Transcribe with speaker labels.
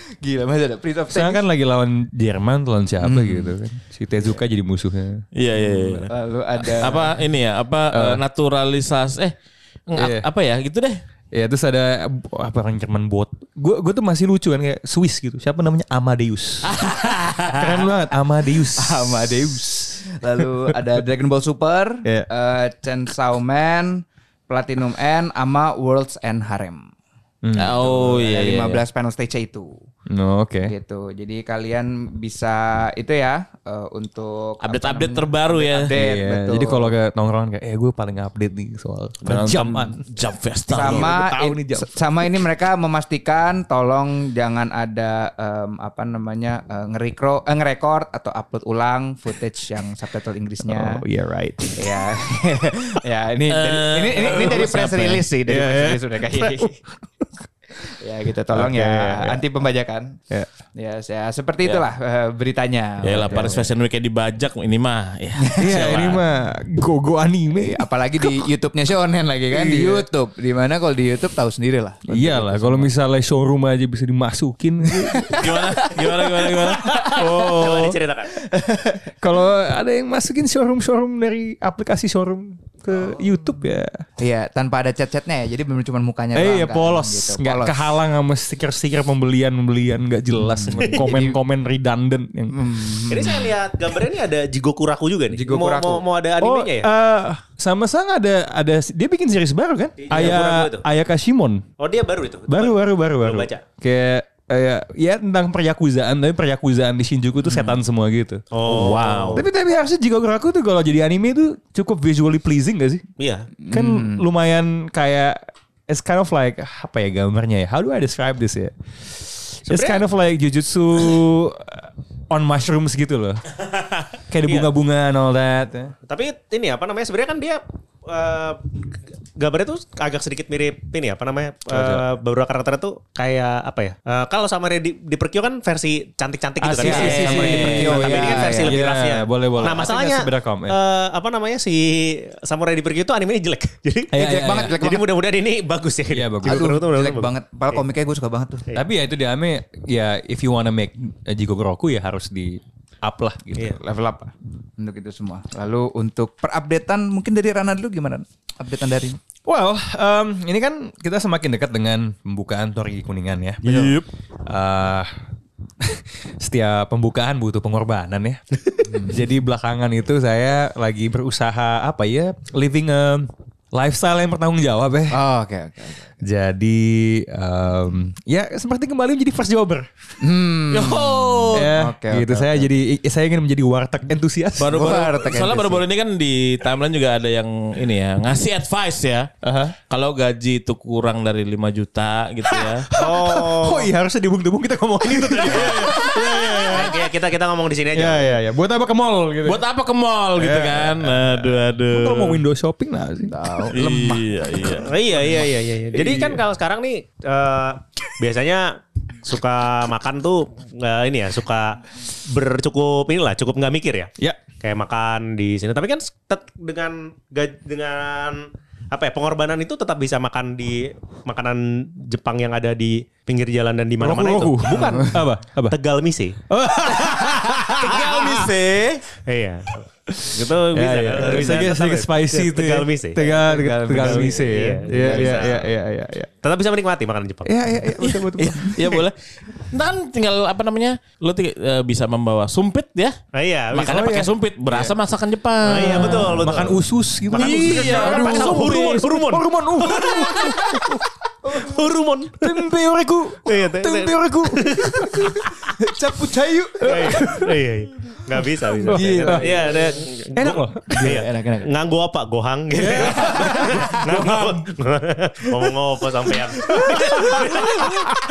Speaker 1: Gila, masih ada Prince of
Speaker 2: Sekarang
Speaker 1: Tennis.
Speaker 2: kan lagi lawan Jerman, lawan siapa
Speaker 3: Hmm.
Speaker 2: gitu kan. Si Tezuka jadi musuhnya.
Speaker 3: Iya iya iya.
Speaker 1: Lalu ada
Speaker 3: Apa ini ya? Apa eh, naturalisasi eh ngat-
Speaker 2: Iya.
Speaker 3: apa ya gitu deh.
Speaker 2: Ya terus ada eh, apa orang Jerman bot. Gue gue tuh masih lucu kan kayak Swiss gitu. Siapa namanya Amadeus. Keren banget Amadeus.
Speaker 1: Amadeus. Lalu ada Dragon Ball Super,
Speaker 2: Iya.
Speaker 1: eh, Chainsaw Man, Platinum N, sama Worlds and Harem.
Speaker 3: Oh
Speaker 1: Ada
Speaker 3: iya iya.
Speaker 1: 15 panel stage itu.
Speaker 2: No, oke.
Speaker 1: Gitu. Jadi kalian bisa itu ya eh, untuk apa
Speaker 3: Update-update
Speaker 1: namanya,
Speaker 3: terbaru ya.
Speaker 1: update,
Speaker 2: Iya,
Speaker 1: betul.
Speaker 2: Jadi kalau ke nongkrongan kayak eh gue paling update nih soal Oh, jaman.
Speaker 3: Jump Festa.
Speaker 1: sama
Speaker 2: Udah tahu
Speaker 1: i-
Speaker 2: nih, Jam.
Speaker 1: sama ini mereka memastikan tolong jangan ada em, apa namanya eh, ngerikro eh, ngerekord atau upload ulang footage yang subtitle Inggrisnya.
Speaker 2: Oh, yeah right.
Speaker 1: Ya, ya ini dari, ini ini, ini dari press
Speaker 3: Eh, siapa ya?
Speaker 1: release sih dari press release mereka. ya gitu tolong ya anti pembajakan. Ya,
Speaker 2: Iya.
Speaker 1: saya seperti itulah eh, beritanya.
Speaker 3: Ya lah Paris Fashion Week dibajak ini mah. Ya.
Speaker 2: Iya ini mah gogo anime.
Speaker 1: Apalagi di YouTube-nya Shonen lagi kan di YouTube. Di mana kalau di YouTube tahu sendiri lah.
Speaker 2: Iyalah Iya kalau misalnya showroom aja bisa dimasukin.
Speaker 3: gimana? Gimana gimana gimana? Oh.
Speaker 4: Coba diceritakan.
Speaker 2: kalau ada yang masukin showroom showroom dari aplikasi showroom ke YouTube ya.
Speaker 1: Iya, tanpa ada chat-chatnya ya. Jadi benar cuma mukanya doang
Speaker 2: Eh ya
Speaker 1: kan,
Speaker 2: polos,
Speaker 1: gitu.
Speaker 2: nggak
Speaker 1: Polos.
Speaker 2: kehalang sama stiker-stiker pembelian-pembelian nggak jelas,
Speaker 1: Iya.
Speaker 2: komen-komen redundant yang
Speaker 1: Hmm.
Speaker 4: Ini saya lihat gambarnya ini ada Jigoku Raku juga nih.
Speaker 1: Jigoku
Speaker 4: Mau-
Speaker 1: Raku.
Speaker 4: Mau, mau, ada animenya ya?
Speaker 2: eh, sama sang ada ada dia bikin series baru kan?
Speaker 4: Iya, kurang
Speaker 2: Ayah
Speaker 4: gua tuh.
Speaker 2: Ayaka Shimon.
Speaker 4: Oh dia baru itu.
Speaker 2: Baru eh. baru baru baru.
Speaker 4: baca.
Speaker 2: Kayak eh, ya tentang peryakuzaan tapi peryakuzaan di Shinjuku
Speaker 1: Hmm.
Speaker 2: tuh setan semua gitu.
Speaker 4: Oh. Wow.
Speaker 2: Tapi tapi harusnya Jigoku Raku tuh kalau jadi anime tuh cukup visually pleasing gak sih?
Speaker 4: Iya.
Speaker 1: Hmm.
Speaker 2: Kan lumayan kayak it's kind of like apa ya gambarnya ya? How do I describe this ya? It's kind of like Jujutsu uh, on mushrooms gitu loh.
Speaker 1: Iya.
Speaker 2: kayak ada bunga-bunga and all that. ya.
Speaker 4: Tapi ini apa namanya sebenarnya kan dia eh, gambarnya tuh agak sedikit mirip ini apa namanya
Speaker 2: Oh, iya.
Speaker 4: eh, beberapa karakter tuh kayak apa ya? Eh, kalau sama di, di Perkyo kan versi cantik-cantik gitu kan.
Speaker 2: Ah, si, si,
Speaker 4: Sama
Speaker 2: si.
Speaker 4: di Perkyo.
Speaker 2: Oh,
Speaker 4: Tapi
Speaker 2: iya,
Speaker 4: ini kan versi
Speaker 2: iya,
Speaker 4: lebih
Speaker 2: iya.
Speaker 4: raffia.
Speaker 2: Boleh, boleh.
Speaker 4: Nah, masalahnya
Speaker 2: Artinya sebeda.com, ya.
Speaker 4: eh, apa namanya si Samurai di Perkyo itu animenya jelek. Jadi
Speaker 2: Iya,
Speaker 1: jelek
Speaker 2: iya,
Speaker 1: banget,
Speaker 2: iya.
Speaker 1: jelek
Speaker 4: Jadi
Speaker 1: banget.
Speaker 4: mudah-mudahan ini bagus ya.
Speaker 2: Iya, bagus.
Speaker 4: Jigoku
Speaker 1: Aduh,
Speaker 4: Raku tuh mudah-mudahan
Speaker 1: jelek
Speaker 4: bagus.
Speaker 1: banget. Padahal komiknya gue suka banget tuh.
Speaker 2: Tapi ya itu dia ame ya if you wanna make uh, Jigoku Raku ya harus di up lah gitu.
Speaker 1: Level up untuk itu semua. Lalu untuk perupdatean mungkin dari Rana dulu gimana? Updatean dari
Speaker 2: Well, um, ini kan kita semakin dekat dengan pembukaan Tori Kuningan ya.
Speaker 3: Yep.
Speaker 2: Eh, setiap pembukaan butuh pengorbanan ya. Jadi belakangan itu saya lagi berusaha apa ya living a lifestyle yang bertanggung jawab ya.
Speaker 1: Oh, oke oke. oke.
Speaker 2: Jadi em, ya seperti kembali menjadi first jobber.
Speaker 1: Hmm.
Speaker 3: Yo.
Speaker 2: ya,
Speaker 1: oke,
Speaker 2: gitu
Speaker 1: oke,
Speaker 2: saya jadi saya ingin menjadi warteg entusias.
Speaker 1: Baru
Speaker 3: Baru-baru
Speaker 1: tekan
Speaker 3: soalnya
Speaker 1: sih.
Speaker 3: baru-baru ini kan di timeline juga ada yang ini ya ngasih advice ya. Kalau gaji itu kurang dari 5 juta gitu ya.
Speaker 2: Oh, iya harusnya dibung-debung kita ngomongin itu tadi.
Speaker 4: iya, Kayak kita kita ngomong di sini aja.
Speaker 2: ya ya ya. Buat apa ke mall gitu.
Speaker 3: Buat apa ke mall gitu kan? Aduh aduh.
Speaker 2: kalau mau window shopping nah sih.
Speaker 3: lemah. Iya iya.
Speaker 4: Oh, iya iya iya iya. iya. Jadi kan kalau sekarang nih eh, biasanya suka makan tuh eh, ini ya suka bercukup inilah cukup nggak mikir ya.
Speaker 2: Ya.
Speaker 4: Kayak makan di sini. Tapi kan tet- dengan gaj- dengan apa ya pengorbanan itu tetap bisa makan di makanan Jepang yang ada di pinggir jalan dan di mana-mana itu.
Speaker 2: Roku-roku. Uh, Bukan. apa? Apa?
Speaker 4: Tegal misi.
Speaker 3: Tegal mise.
Speaker 4: Iya. Gitu
Speaker 2: Ya,
Speaker 4: bisa.
Speaker 2: ya,
Speaker 4: kan? Bisa
Speaker 2: Sedikit
Speaker 4: tetap
Speaker 2: sedikit
Speaker 4: ya.
Speaker 2: spicy itu.
Speaker 4: Tegal
Speaker 2: ya.
Speaker 4: misi.
Speaker 2: Tegal tegal, tegal misi.
Speaker 4: Tegal misi,
Speaker 2: ya. Iya
Speaker 4: iya. Tegal
Speaker 2: iya
Speaker 4: misi.
Speaker 2: iya iya iya iya.
Speaker 4: Tetap bisa menikmati makanan Jepang.
Speaker 2: Iya iya iya, betul betul.
Speaker 3: Iya, iya boleh. Ntar kan tinggal apa namanya? Lo tiga- eh, bisa membawa sumpit ya.
Speaker 4: Nah, iya, bisa.
Speaker 3: Makannya pakai sumpit, berasa masakan Jepang.
Speaker 4: Nah, iya betul, betul.
Speaker 2: Makan usus gitu.
Speaker 4: Makan usus.
Speaker 3: Iya,
Speaker 4: Makan
Speaker 3: aduh.
Speaker 4: pakai sumpit. Hurumon, hurumon.
Speaker 2: Hormon. uh.
Speaker 4: Hurumon.
Speaker 2: Tempe oreku.
Speaker 4: Iya, te-
Speaker 2: Tempe oreku. Capu cayu.
Speaker 4: Iya, iya, iya. Nggak bisa, bisa.
Speaker 2: Gila.
Speaker 4: Iya, ada-
Speaker 2: Enak loh.
Speaker 4: Iya,
Speaker 1: enak, enak.
Speaker 4: Nganggo apa? Gohang gitu. Nganggo. Ngomong apa sampean?